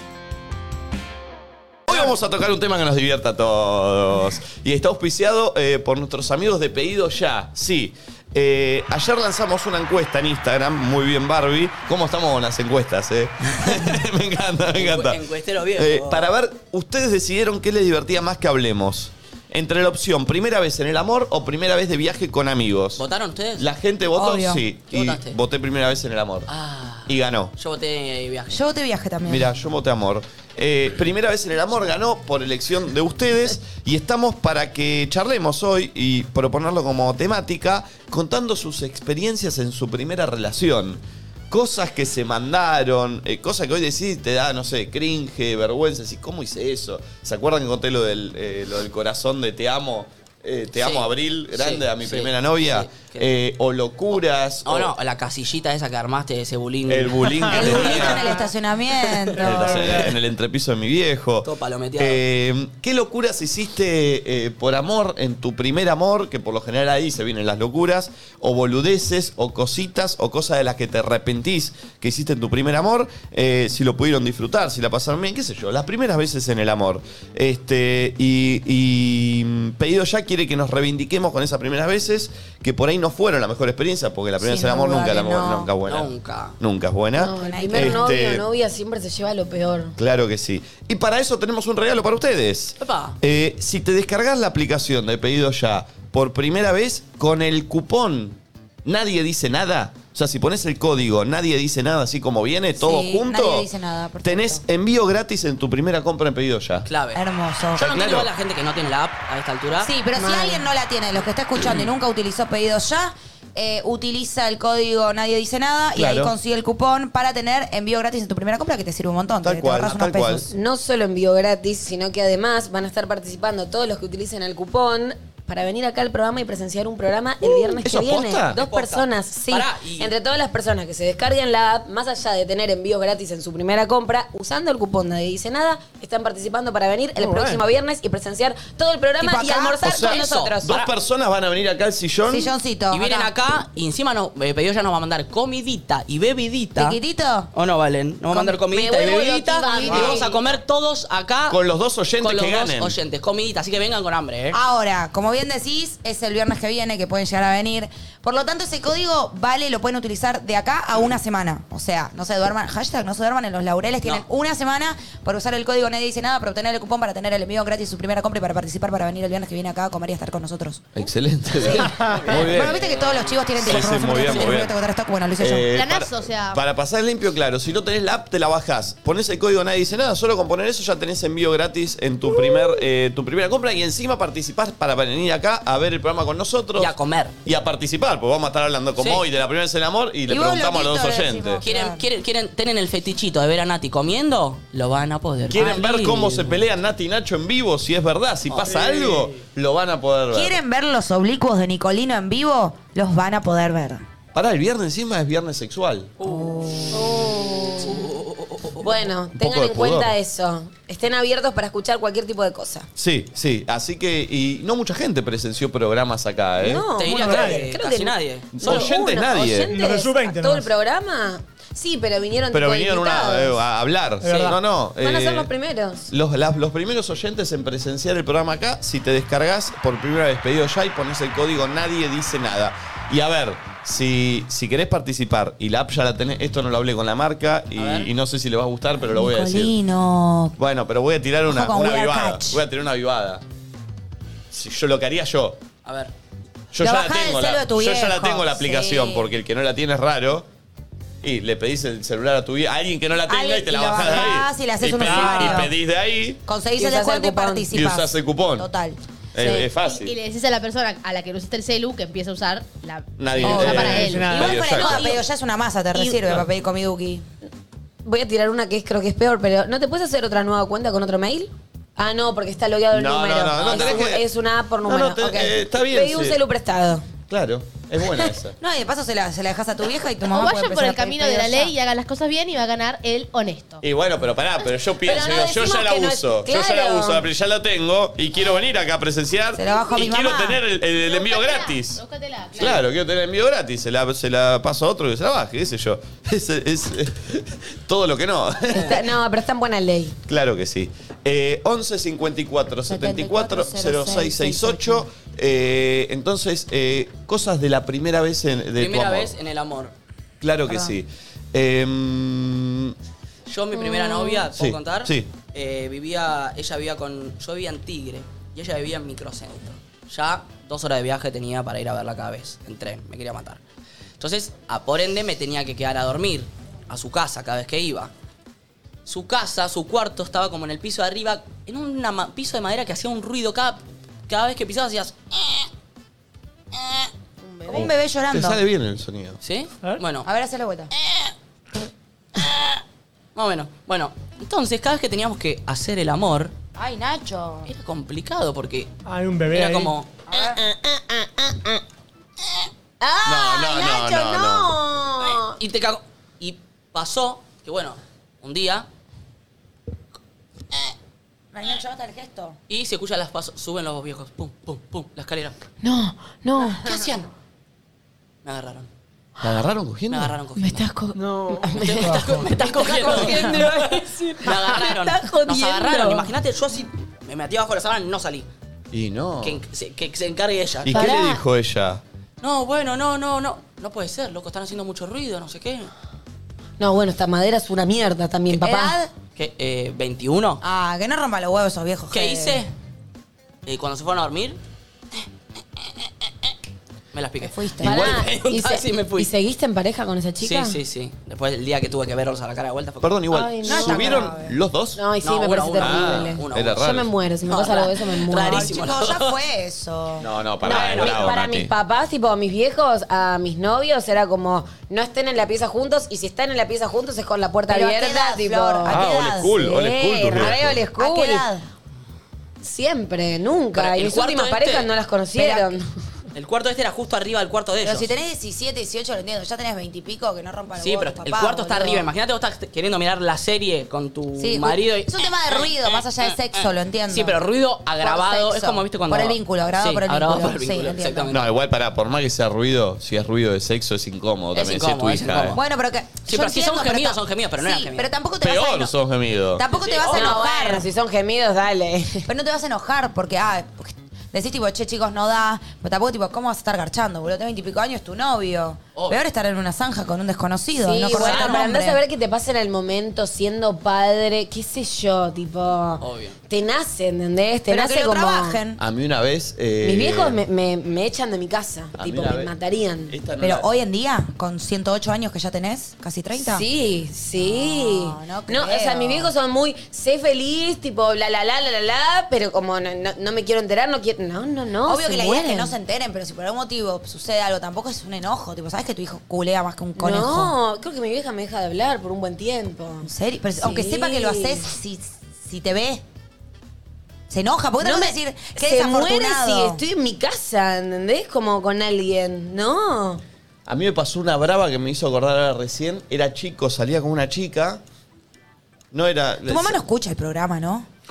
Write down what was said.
Hoy vamos a tocar un tema que nos divierta a todos. Y está auspiciado eh, por nuestros amigos de Pedido Ya. Sí. Eh, ayer lanzamos una encuesta en Instagram, muy bien Barbie. ¿Cómo estamos con las encuestas? eh? me encanta, me encanta. Encuestero viejo. Eh, para ver, ustedes decidieron qué les divertía más que hablemos. Entre la opción primera vez en el amor o primera vez de viaje con amigos. ¿Votaron ustedes? La gente votó, Obvio. sí. ¿Qué Y votaste? voté primera vez en el amor. Ah, Y ganó. yo voté viaje. Yo te viaje también. Mira, yo voté amor. Eh, primera vez en el amor ganó por elección de ustedes y estamos para que charlemos hoy y proponerlo como temática contando sus experiencias en su primera relación. Cosas que se mandaron, eh, cosas que hoy decís te da, no sé, cringe, vergüenza, y ¿cómo hice eso? ¿Se acuerdan que conté lo del, eh, lo del corazón de te amo? Eh, Sí. te amo Abril, grande Sí, a mi sí, primera novia. sí, que- Eh, o locuras. No, o Oh, no, la casillita esa que armaste, ese Ah, bullying. Oh. El bullying que El tenía. viaje en el estacionamiento. En el, estacion- en el entrepiso de mi viejo. Todo palometeado. Eh, ¿Qué locuras hiciste eh, por amor en tu primer amor? Que por lo general ahí se vienen las locuras. O boludeces, o cositas, o cosas de las que te arrepentís que hiciste en tu primer amor. eh, si lo pudieron disfrutar, si la pasaron bien, qué sé yo. Las primeras veces en el amor. Este, y, y, mm, Pedido Ya quiere que nos reivindiquemos con esas primeras veces que por ahí no fueron la mejor experiencia, porque la primera Sí, vez en el amor no, nunca, la, dale, no. nunca es buena. Nunca. Nunca es buena. No, el primer Este, novio o novia siempre se lleva lo peor. Claro que sí. Y para eso tenemos un regalo para ustedes. Epa. Eh, si te descargas la aplicación de pedido ya por primera vez con el cupón Nadie dice nada. O sea, si pones el código Nadie dice nada, así como viene, todo Sí, junto. Nadie Dice Nada, perfecto. tenés envío gratis en tu primera compra en pedido ya. Clave. Hermoso. Yo no Claro. entiendo a la gente que no tiene la app a esta altura. Sí, pero si Mal. alguien no la tiene, de los que está escuchando y nunca utilizó pedido ya, eh, utiliza el código Nadie Dice Nada y ahí Claro. consigue el cupón para tener envío gratis en tu primera compra que te sirve un montón. Tal te, cual, te ahorras unos tal cual. pesos. No solo envío gratis, sino que además van a estar participando todos los que utilicen el cupón para venir acá al programa y presenciar un programa el viernes Uh, ¿eso que viene. posta? Dos Es posta. personas, sí. Pará, y- Entre todas las personas que se descarguen la app, más allá de tener envíos gratis en su primera compra, usando el cupón Nadie Dice Nada, están participando para venir el Muy próximo bueno. viernes y presenciar todo el programa Tipo y acá. almorzar O sea, con eso, nosotros. Dos Pará. personas van a venir acá al sillón. Silloncito. Y vienen acá. acá y encima no, eh, pedido ya nos va a mandar comidita y bebidita. ¿Chiquitito? ¿O no, Valen? Nos va a mandar Com- comidita me y vuelvo bebidita. Y loquita, vamos Valen. a comer todos acá. Con los dos oyentes con los que dos ganen. oyentes. Comidita, así que vengan con hambre, ¿eh? Ahora, como bien decís, es el viernes que viene que pueden llegar a venir. Por lo tanto, ese código vale, lo pueden utilizar de acá a una semana. O sea, no se duerman, hashtag no se duerman en los laureles. Tienen No. una semana para usar el código Nadie Dice Nada, para obtener el cupón, para tener el envío gratis, su primera compra y para participar, para venir el viernes que viene acá a comer y a estar con nosotros. Excelente. Muy bien. Bueno, viste que todos los chivos tienen Sí, teléfono. sí, muy bien, muy bien. Bueno, lo hice yo. Eh, Planazo, para, o sea. Para pasar limpio, claro. Si no tenés la app, te la bajás. Pones el código Nadie Dice Nada. Solo con poner eso ya tenés envío gratis en tu, primer, eh, tu primera compra. Y encima participás para venir acá a ver el programa con nosotros. Y a comer. Y a participar, pues vamos a estar hablando como Sí. hoy de la primera vez en el amor y le Y vos, preguntamos a los dos loquito, le oyentes. decimos. ¿Quieren, Claro. quieren, quieren, tienen el fetichito de ver a Nati comiendo? Lo van a poder. Ah, ¿Quieren ver Valen. cómo se pelean Nati y Nacho en vivo? Si es verdad, si pasa algo, lo van a poder ver. ¿Quieren ver los oblicuos de Nicolino en vivo? Los van a poder ver. Pará, el viernes encima es viernes sexual. Bueno, Un poco tengan de en pudor. cuenta eso. Estén abiertos para escuchar cualquier tipo de cosa. Sí, sí. Así que, y no mucha gente presenció programas acá, ¿eh? No, Te diría bueno, que creo casi que nadie. solo Oyentes nadie. oyentes Los del sub-20 a todo nomás. el programa. Sí, pero vinieron Pero tipo vinieron una, invitados. eh, a hablar. Es verdad. No, no. Van a ser eh, los primeros. Los, las- los primeros oyentes en presenciar el programa acá, si te descargas por primera vez pedido ya y pones el código Nadie Dice Nada. Y a ver, si, si querés participar y la app ya la tenés, esto no lo hablé con la marca y, y no sé si le va a gustar, pero lo voy a decir. Nicolino. Bueno, pero voy a tirar una, con una We Are vivada. Catch. Voy a tirar una vivada. Si yo lo que haría yo. A ver. Yo, La ya la, bajada del tengo celu la, de tu yo ya la viejo. tengo la aplicación, Sí. porque el que no la tiene es raro. Y le pedís el celular a tu vie- a alguien que no la tenga Alguien- y te y la lo bajás de bajás ahí. y le haces un pedís- usuario. y pedís de ahí, Conseguís Y el usás el descuento y cupón. participás. Y usás el cupón. Total. es, es fácil. Y, y le decís a la persona a la que no usaste el celu que empiece a usar la Nadie. o sea, eh, para él. nadie Igual para saca. el papel, ya es una masa, te resirve para pedir comiduki. Voy a tirar una que es, creo que es peor, pero ¿no te puedes hacer otra nueva cuenta con otro mail? Ah, no, porque está logueado el No, número. no, no, no, es, tenés un- que- es una app por No, número. no, te- Ok. eh, está bien, Pedí un sí. celu prestado. Claro, es buena esa. No, y de paso se la, se la dejas a tu vieja y tu O mamá. puede vayan por el empezar a pedir camino de la pedidos ya. ley y hagan las cosas bien y va a ganar el honesto. Y bueno, pero pará, pero yo pienso, no digo, yo decimos ya la que no es- uso, yo ya la claro. uso, pero ya la tengo y quiero venir acá a presenciar Se la bajo a y mi quiero mamá. tener el, el- el envío Búscatela, gratis. búscatela, claro. Claro, quiero tener el envío gratis, se la, se la paso a otro que se la baje, qué sé yo. Es, es- todo lo que no. Está- no, pero está en buena ley. Claro que sí. Eh, 11 54 74 06 68. Eh, entonces, eh, cosas de la primera vez en, de tu Primera amor. vez en el amor. Claro que sí. Em, Yo, mi primera novia, ¿puedo Sí, contar? sí. Eh, vivía, ella vivía con. Yo vivía en Tigre y ella vivía en Microcentro. Ya dos horas de viaje tenía para ir a verla cada vez. En tren, me quería matar. Entonces, a por ende, me tenía que quedar a dormir a su casa cada vez que iba. Su casa, su cuarto estaba como en el piso de arriba, en un piso de madera que hacía un ruido cada, cada vez que pisabas hacías. Un bebé te llorando. sale bien el sonido. ¿Sí? A ver. Bueno, A ver, hacé la vuelta. más o menos. Bueno, entonces cada vez que teníamos que hacer el amor, Ay, Nacho. era complicado porque Hay un bebé Era ahí. como. ¡Ah, No, no, no, Nacho, no, no! Y te cago. Y pasó que, bueno, un día. Ay, Nacho, basta el gesto. Y se escuchan las pasos. Suben los viejos. Pum, pum, pum. La escalera. No, no. ¿Qué hacían? Me agarraron. ¿La agarraron cogiendo? Me agarraron cogiendo. co- No. Me estás co- me estás cogiendo. cogiendo, iba a decir. Me agarraron. Me estás jodiendo. Nos agarraron. Imagínate, yo así me metí abajo de la sábana y no salí. Y no. Oh. Que, en- se, que se encargue ella. ¿Y qué Pará. le dijo ella? No, bueno, no, no, no. No puede ser, loco. Están haciendo mucho ruido, no sé qué. No, bueno, esta madera es una mierda también, papá. ¿Edad? ¿Qué? Eh, ¿21? Ah, que no rompa los huevos esos viejos. ¿Qué je. hice? Eh, cuando se fueron a dormir, me las piqué. fuiste. Pará, Igual me dio y un taxi se- y me fui. ¿Y seguiste en pareja con esa Sí, chica? sí, sí. Después el día que tuve que verlos a la cara de vuelta fue como- Perdón, igual. Ay, no. ¿Subieron No, los dos? No, y sí, No, me uno, parece uno, uno, terrible. uno, Ah, era uno. raro. Yo me muero, si me No, pasa algo ra- de eso me muero. rarísimo. Chicos, ya fue eso. No, no, No, pará, mi- bravo, para Nati. mis papás, tipo a mis viejos, a mis novios, era como no estén en la pieza juntos y si están en la pieza juntos es con la puerta Pero ¿a qué abierta, edad, tipo. Flor? ¿A Ah, qué old edad? school, old Sí, school. tus re viejos. old ¿A qué school. edad? Siempre, nunca. Pero Y el mis cuarto últimas este- parejas no las conocieron. El cuarto este era justo arriba del cuarto de ellos. Pero si tenés 17, 18, lo entiendo. Ya tenés 20 y pico, que no rompa los sí, huevos pero tus el papás, cuarto está boludo. arriba. Imagínate vos estás queriendo mirar la serie con tu Sí, marido. y- Eh, Ah. Es un tema de ruido, más allá de sexo, lo entiendo. Sí, pero ruido agravado. Es sexo. como, viste, cuando... Por el vínculo, agravado Sí, por el agravado vínculo. por el vínculo, Sí, entiendo. exactamente. No, igual pará, por más que sea ruido, si es ruido de sexo es incómodo Es también, incómodo, si es es tu hija. incómodo. eh. Bueno, pero que. yo pero si son entiendo, gemidos, ta- son gemidos, pero no sí, eran gemidos. Pero tampoco te vas a Peor eno- sos gemido. Tampoco te Sí, vas a obvio. No, enojar. bueno, si son gemidos, dale. Pero no te vas a enojar porque, ah, porque decís tipo, che, chicos, no da. Pero tampoco, tipo, ¿cómo vas a estar garchando, boludo? Tenés veintipico años, es tu novio. Obvio. Peor estar en una zanja con un desconocido. Sí, no bueno, conocer pero andás nombre. a ver qué te pasa en el momento siendo padre, qué sé yo, tipo. Obvio. Te nace, ¿entendés? Te Pero nace que lo como. trabajen. A mí una vez. eh, Mis viejos me, me- me echan de mi casa, a mí Eh, tipo, una me vez- matarían. Ah, Esta no Pero la- hoy en día, con 108 años que ya tenés, casi 30. Sí, sí. No, no o sea, creo. mis viejos son muy, sé feliz, tipo, la, la, la, la, la, la, pero como no, no- no me quiero enterar, no quiero, no, no, no. Obvio Oh, se que la idea es mueren. que no se enteren, pero si por algún motivo sucede algo, tampoco es un enojo. Tipo, ¿sabes que tu hijo culea más que un conejo? No, creo que mi vieja me deja de hablar por un buen tiempo. ¿En serio? Pero Sí. aunque sepa que lo haces, si, si te ve, se enoja. ¿Por qué No no me me decir que se muere si desafortunado? estoy en mi casa, ¿entendés? Como con alguien, ¿no? A mí me pasó una brava que me hizo acordar ahora recién. Era chico, salía con una chica. No era. Tu mamá no escucha el programa, ¿no?